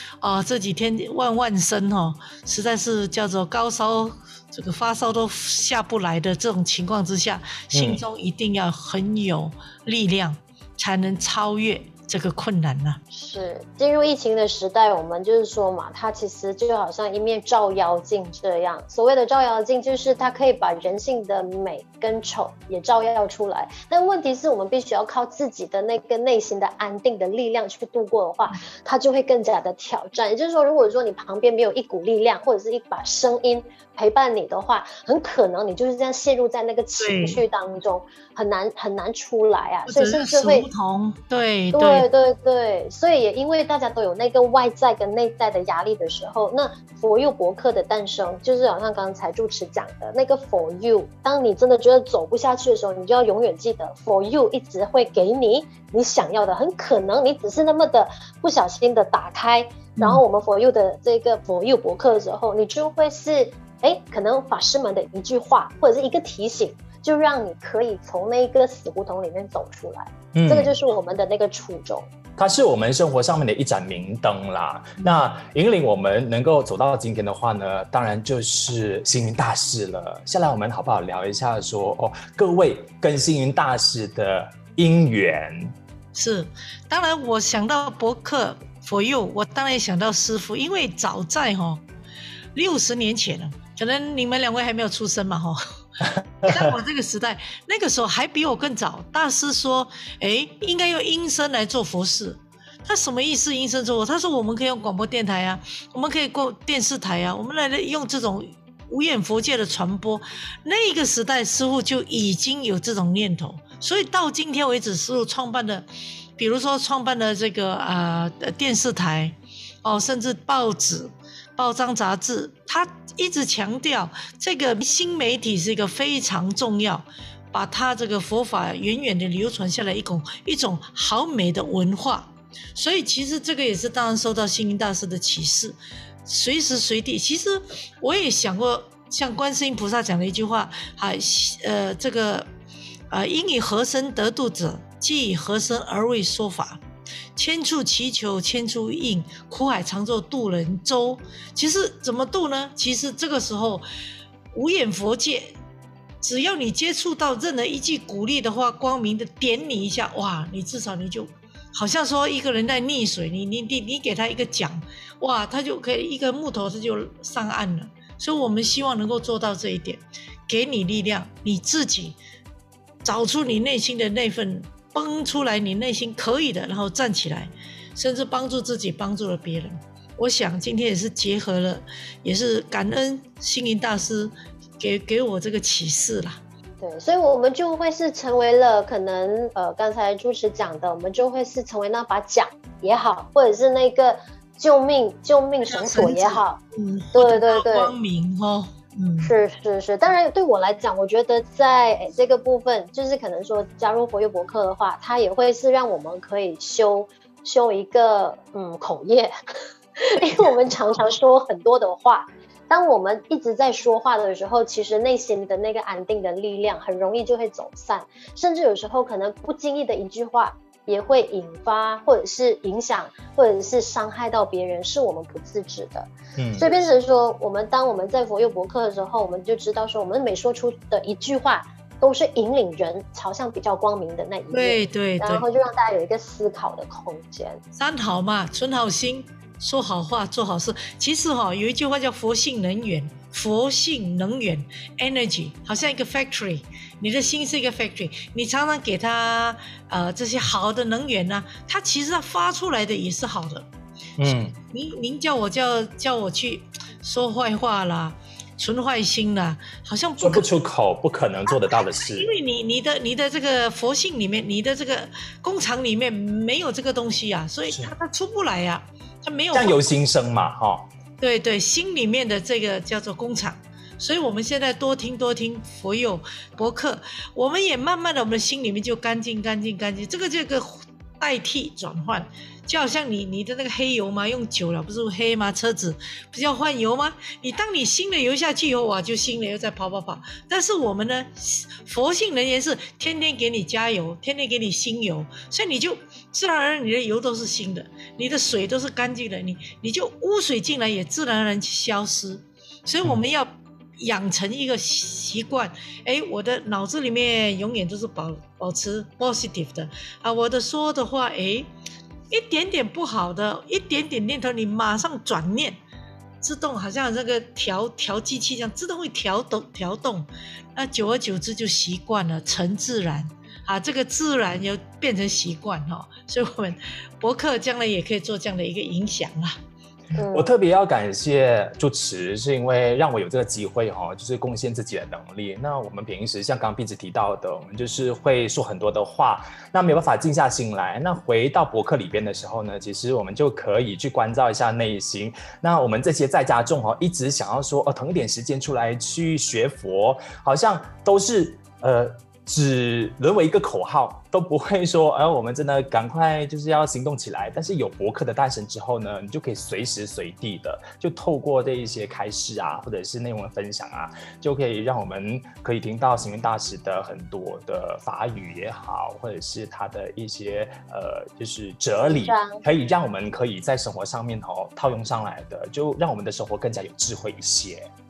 啊、这几天万万声哦，实在是叫做高烧。这个发烧都下不来的这种情况之下，心中一定要很有力量，才能超越。这个困难呢、啊？是进入疫情的时代，我们就是说嘛，它其实就好像一面照妖镜这样。所谓的照妖镜，就是它可以把人性的美跟丑也照耀出来。但问题是我们必须要靠自己的那个内心的安定的力量去度过的话，它就会更加的挑战。也就是说，如果说你旁边没有一股力量或者是一把声音陪伴你的话，很可能你就是这样陷入在那个情绪当中，很难很难出来啊。所以甚至会对对。对对对，所以也因为大家都有那个外在跟内在的压力的时候，那佛佑博客的诞生，就是好像刚才主持讲的那个 For You，当你真的觉得走不下去的时候，你就要永远记得 For You 一直会给你你想要的。很可能你只是那么的不小心的打开，然后我们 For You 的这个 For You 博客的时候，你就会是哎，可能法师们的一句话或者是一个提醒。就让你可以从那个死胡同里面走出来，嗯，这个就是我们的那个初衷。它是我们生活上面的一盏明灯啦。那引领我们能够走到今天的话呢，当然就是星云大师了。下来我们好不好聊一下说哦，各位跟星云大师的因缘？是，当然我想到博客 For You，我当然想到师傅，因为早在哈六十年前了，可能你们两位还没有出生嘛哈。在我这个时代，那个时候还比我更早。大师说：“哎，应该用音声来做佛事。”他什么意思？音声做？他说：“我们可以用广播电台啊，我们可以过电视台啊，我们来用这种无眼佛界的传播。”那个时代，师父就已经有这种念头。所以到今天为止，师父创办的，比如说创办的这个啊、呃、电视台，哦，甚至报纸。报章杂志，他一直强调这个新媒体是一个非常重要，把他这个佛法远远的流传下来一种一种好美的文化。所以其实这个也是当然受到星云大师的启示，随时随地。其实我也想过，像观世音菩萨讲的一句话，啊，呃，这个，呃，因以何身得度者，即以何身而为说法。千处祈求千处应，苦海常作渡人舟。其实怎么渡呢？其实这个时候，无眼佛界，只要你接触到任何一句鼓励的话，光明的点你一下，哇，你至少你就好像说一个人在溺水，你你你你给他一个桨，哇，他就可以一个木头他就上岸了。所以我们希望能够做到这一点，给你力量，你自己找出你内心的那份。蹦出来，你内心可以的，然后站起来，甚至帮助自己，帮助了别人。我想今天也是结合了，也是感恩星云大师给给我这个启示啦。对，所以我们就会是成为了可能呃，刚才主持讲的，我们就会是成为那把桨也好，或者是那个救命救命绳索也好。嗯，对对对，光明哦。嗯，是是是，当然对我来讲，我觉得在这个部分，就是可能说加入佛佑博客的话，它也会是让我们可以修修一个嗯口业，因为我们常常说很多的话，当我们一直在说话的时候，其实内心的那个安定的力量很容易就会走散，甚至有时候可能不经意的一句话。也会引发，或者是影响，或者是伤害到别人，是我们不自知的。嗯，所以变成说，我们当我们在佛佑博客的时候，我们就知道说，我们每说出的一句话，都是引领人朝向比较光明的那一面。对对对。然后就让大家有一个思考的空间。三好嘛，存好心，说好话，做好事。其实哈、哦，有一句话叫“佛性能源”。佛性能源 energy 好像一个 factory，你的心是一个 factory，你常常给他呃这些好的能源呢、啊，它其实它发出来的也是好的。嗯，您您叫我叫叫我去说坏话啦，存坏心啦，好像不说不出口，不可能做得到的事。因为你你的你的这个佛性里面，你的这个工厂里面没有这个东西啊，所以它它出不来呀、啊，它没有。相由心生嘛，哈、哦。对对，心里面的这个叫做工厂，所以我们现在多听多听佛佑博客，我们也慢慢的，我们的心里面就干净干净干净。这个这个代替转换，就好像你你的那个黑油嘛，用久了不是黑吗？车子不是要换油吗？你当你新的油下去以后，哇，就新的又在跑跑跑。但是我们呢，佛性人员是天天给你加油，天天给你新油，所以你就。自然而然，你的油都是新的，你的水都是干净的，你你就污水进来也自然而然消失。所以我们要养成一个习惯，哎，我的脑子里面永远都是保保持 positive 的啊，我的说的话，哎，一点点不好的，一点点念头，你马上转念，自动好像这个调调机器这样，自动会调动调动，那久而久之就习惯了，成自然。啊，这个自然又变成习惯哦，所以我们博客将来也可以做这样的一个影响啊。我特别要感谢主持，是因为让我有这个机会哈，就是贡献自己的能力。那我们平时像刚刚毕子提到的，我们就是会说很多的话，那没有办法静下心来。那回到博客里边的时候呢，其实我们就可以去关照一下内心。那我们这些在家众哈，一直想要说哦，腾一点时间出来去学佛，好像都是呃。只沦为一个口号，都不会说，哎、呃，我们真的赶快就是要行动起来。但是有博客的诞生之后呢，你就可以随时随地的，就透过这一些开示啊，或者是内容的分享啊，就可以让我们可以听到行云大师的很多的法语也好，或者是他的一些呃，就是哲理，可以让我们可以在生活上面头套用上来的，就让我们的生活更加有智慧一些。